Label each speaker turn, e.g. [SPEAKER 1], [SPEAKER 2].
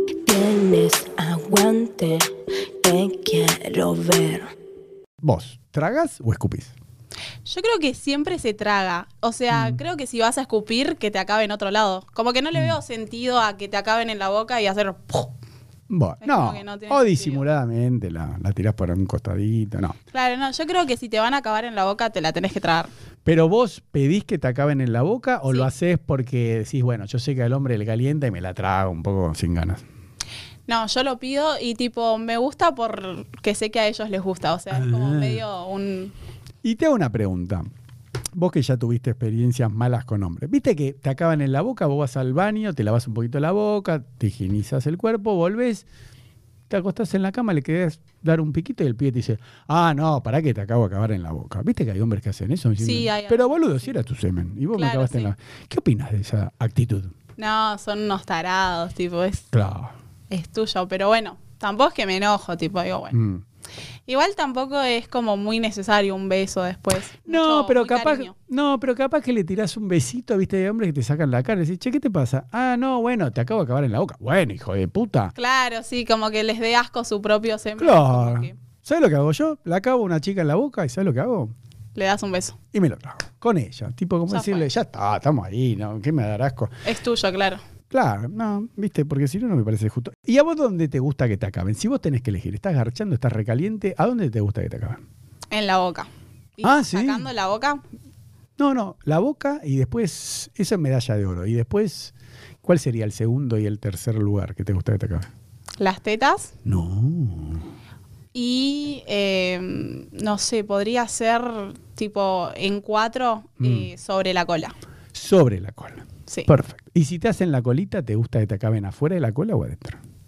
[SPEAKER 1] tienes aguante, te quiero ver.
[SPEAKER 2] ¿Vos tragas o escupís?
[SPEAKER 3] Yo creo que siempre se traga. O sea,
[SPEAKER 2] Mm.
[SPEAKER 3] creo que si vas a escupir, que te acabe en otro lado. Como que no le veo sentido a que te acaben en la boca y hacer. ¡puf!
[SPEAKER 2] Bueno,
[SPEAKER 3] Es como
[SPEAKER 2] no.
[SPEAKER 3] que no tiene
[SPEAKER 2] o
[SPEAKER 3] sentido.
[SPEAKER 2] disimuladamente la, la tirás por un costadito, no.
[SPEAKER 3] Claro, no, yo creo que si te van a acabar en la boca, te la tenés que tragar.
[SPEAKER 2] Pero vos pedís que te acaben en la boca o
[SPEAKER 3] Sí.
[SPEAKER 2] lo haces porque decís, bueno, yo sé que al hombre le calienta y me la trago un poco sin ganas.
[SPEAKER 3] No, yo lo pido y tipo, me gusta porque sé que a ellos les gusta. O sea, es como
[SPEAKER 2] Ah.
[SPEAKER 3] medio un.
[SPEAKER 2] Y te hago una pregunta. Vos que ya tuviste experiencias malas con hombres. Viste que te acaban en la boca, vos vas al baño, te lavas un poquito la boca, te higienizas el cuerpo, volvés, te acostás en la cama, le querés dar un piquito y el pibe te dice, ah, no, ¿para qué te acabo de acabar en la boca? Viste que hay hombres que hacen eso.
[SPEAKER 3] Sí,
[SPEAKER 2] Diciendo,
[SPEAKER 3] hay
[SPEAKER 2] Pero
[SPEAKER 3] algunos,
[SPEAKER 2] boludo,
[SPEAKER 3] sí.
[SPEAKER 2] si era tu semen. Y vos me
[SPEAKER 3] Claro,
[SPEAKER 2] acabaste en
[SPEAKER 3] sí.
[SPEAKER 2] la... ¿Qué opinas de esa actitud?
[SPEAKER 3] No, son unos tarados, tipo, es,
[SPEAKER 2] Claro.
[SPEAKER 3] es tuyo. Pero bueno, tampoco es que me enojo, tipo, digo, bueno.
[SPEAKER 2] Mm.
[SPEAKER 3] Igual tampoco es como muy necesario un beso después.
[SPEAKER 2] No,
[SPEAKER 3] Mucho-
[SPEAKER 2] pero
[SPEAKER 3] muy
[SPEAKER 2] capaz,
[SPEAKER 3] cariño.
[SPEAKER 2] no, pero capaz que le tirás un besito, viste, de hombres que te sacan la cara y decís, che, ¿qué te pasa? Ah, no, bueno, te acabo de acabar en la boca. Bueno, hijo de puta.
[SPEAKER 3] Claro, sí, como que les dé asco su propio semen.
[SPEAKER 2] Claro.
[SPEAKER 3] como que
[SPEAKER 2] ¿Sabes lo que hago yo? La acabo a una chica en la boca y ¿sabes lo que hago?
[SPEAKER 3] Le das un beso.
[SPEAKER 2] Y me lo trago. Con ella. Tipo, como
[SPEAKER 3] Ya
[SPEAKER 2] decirle,
[SPEAKER 3] fue.
[SPEAKER 2] ya está, estamos ahí, ¿no? ¿Qué me dar asco?
[SPEAKER 3] Es tuyo, claro.
[SPEAKER 2] Claro, no, viste, porque si no, no me parece justo. ¿Y a vos dónde te gusta que te acaben? Si vos tenés que elegir, estás garchando, estás recaliente, ¿a dónde te gusta que te acaben?
[SPEAKER 3] En la boca. Y
[SPEAKER 2] Ah, sí.
[SPEAKER 3] Sacando la boca.
[SPEAKER 2] No, no, la boca y después, esa es medalla de oro. Y después, ¿cuál sería el segundo y el tercer lugar que te gusta que te acaben?
[SPEAKER 3] Las tetas.
[SPEAKER 2] No.
[SPEAKER 3] Y eh, no sé, podría ser tipo en cuatro
[SPEAKER 2] Mm.
[SPEAKER 3] eh, sobre la cola.
[SPEAKER 2] Sobre la cola.
[SPEAKER 3] Sí.
[SPEAKER 2] Perfecto. Y si te hacen la colita, ¿te gusta que te acaben afuera de la cola o adentro?